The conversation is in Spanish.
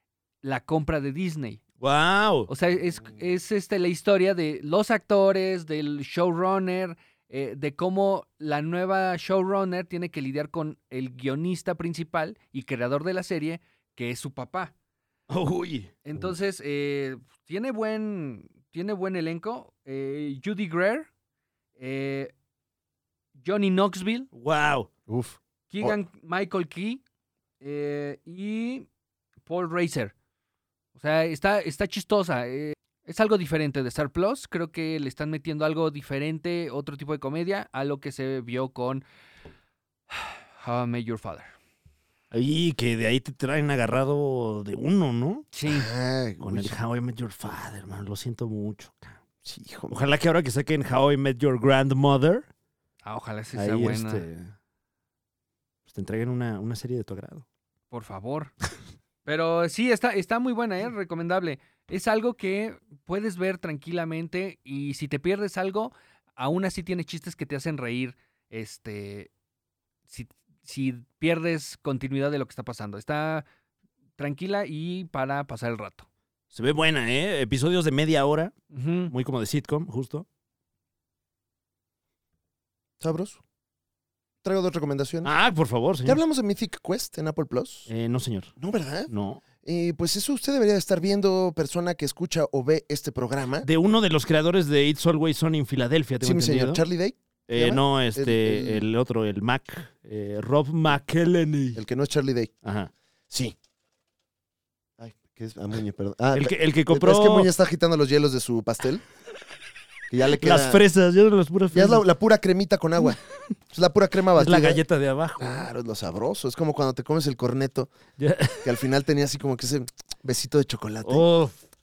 la compra de Disney. ¡Wow! O sea, es, es, este, la historia de los actores, del showrunner, eh, de cómo la nueva showrunner tiene que lidiar con el guionista principal y creador de la serie, que es su papá. Uy. Entonces, eh, tiene, buen, tiene buen elenco. eh, Judy Greer, eh, Johnny Knoxville, ¡Wow! Uf. Keegan Michael Key eh, y Paul Racer. O sea, está, está chistosa. eh, es algo diferente de Star Plus. Creo que le están metiendo algo diferente, otro tipo de comedia, a lo que se vio con How I Met Your Father. Y que de ahí te traen agarrado de uno, ¿no? Sí. Ay, Con uy, el How I Met Your Father, man. Lo siento mucho. cabrón. sí, hijo. Ojalá que ahora que saquen How I Met Your Grandmother, Ah, ojalá sí sea ahí buena. este, pues te entreguen una, una serie de tu agrado. Por favor. Pero sí, está, está muy buena, es recomendable. Es algo que puedes ver tranquilamente y si te pierdes algo, aún así tiene chistes que te hacen reír. Este, si, si pierdes continuidad de lo que está pasando. Está tranquila y para pasar el rato. Se ve buena, ¿eh? Episodios de media hora, Ujú. muy como de sitcom, justo. Sabroso. Traigo dos recomendaciones. Ah, por favor, ¿Ya señor. hablamos de Mythic Quest en Apple Plus? Eh, no, señor. No, ¿verdad? No. Eh, pues eso usted debería estar viendo, persona que escucha o ve este programa. De uno de los creadores de It's Always On en Filadelfia, tengo sí, mi señor. entendido. Charlie Day, Eh, ¿se llama? no, este, el, El- el- otro, el Mac, eh, Rob McElhenney. el que no es Charlie Day. Ajá. Sí. Ay, ¿Qué es? Ah, Muñe, perdón. Ah, El que, el que Es que compró Muñe está agitando los hielos de su pastel. Que ya le queda. las fresas, yo de las puras Ya es fresas. la, la pura cremita con agua. Es la pura crema Es la batida. ¿eh? galleta de abajo. Claro, es lo sabroso. Es como cuando te comes el corneto, Ya- Oh, que al final tenía así como que ese besito de chocolate. Uf.